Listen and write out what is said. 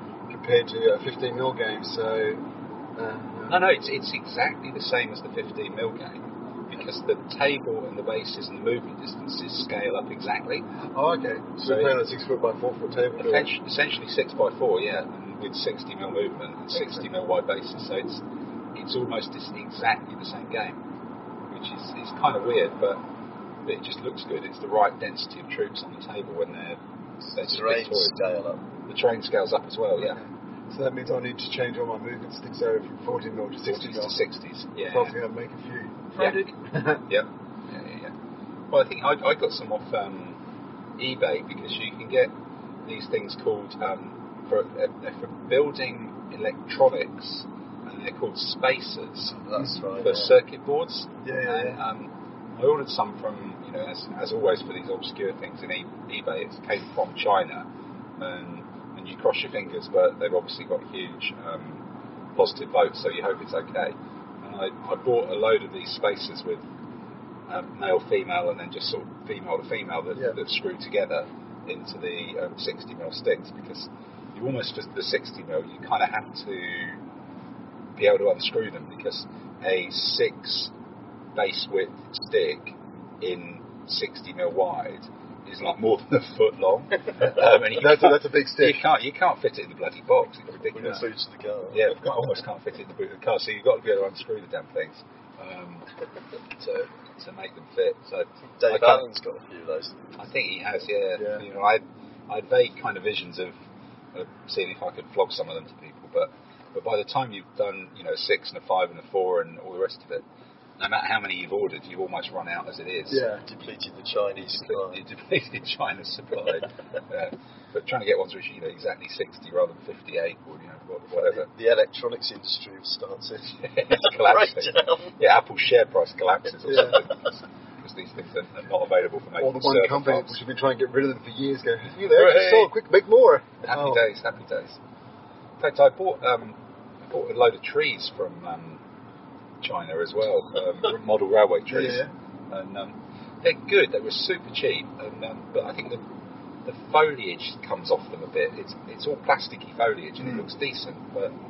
compared to a 15 mil game. So, uh, No, no, it's, it's exactly the same as the 15 mil game because the table and the bases and the movement distances scale up exactly. oh, okay. So, So we're playing a six foot by four foot table. Essentially, essentially six by four, yeah, and with 60 mil movement and 60 mil wide bases. So it's it's almost exactly the same game, which is is kind of weird, but it just looks good. It's the right density of troops on the table when they're they're just Terrain victorious. scale up. The train scales up as well, yeah. So that means I need to change all my movement sticks over from 40 mil to 60 40s mil. to 60s, yeah. So I think I'll make a few. Yeah. Yeah, yeah, yeah, yeah. Well, I think I, I got some off um, eBay because you can get these things called um, for uh, they're for building electronics, and they're called spacers That's right. for yeah. circuit boards. Yeah, yeah, And, um, I ordered some from you know as, as always for these obscure things in eBay. It came from China, and and you cross your fingers, but they've obviously got huge um, positive votes, so you hope it's okay. And I, I bought a load of these spacers with um, male, female, and then just sort of female to female that, Yeah. that screw together into the um, 60 mil sticks because you almost just the 60 mil you kind of have to be able to unscrew them because a six base width stick in 60 mil wide is like more than a foot long. um, and you That's a, can't- that's a big stick. You can't, you can't fit it in the bloody box. It's ridiculous. it suits the car. Yeah, I almost can't fit it in the boot of the car, so you've got to be able to unscrew the damn things um, to to make them fit. So Dave can't- Allen's got a few of those. I think he has, yeah. Yeah. You know, I I had vague kind of visions of, of seeing if I could flog some of them to people, but but by the time you've done, you know, a six and a five and a four and all the rest of it, no matter how many you've ordered, you've almost run out as it is. Yeah. Depleted the Chinese supply. You depleted China's supply. But trying to get ones which you know exactly 60 rather than 58 or you know whatever. The electronics industry starts it. it's collapsing. Breakdown. Yeah, Apple's share price collapses or Yeah. something because these things are, not available for making Or the one company parts. which have been trying to get rid of them for years go, you there, Hooray. just sold, quick, make more. Happy Oh. days, happy days. In fact, I bought um, I bought a load of trees from um, China as well, um, model railway trees, Yeah. and um, they're good. They were super cheap, and um, but I think the the foliage comes off them a bit. It's it's all plasticky foliage, and it Mm. looks decent, but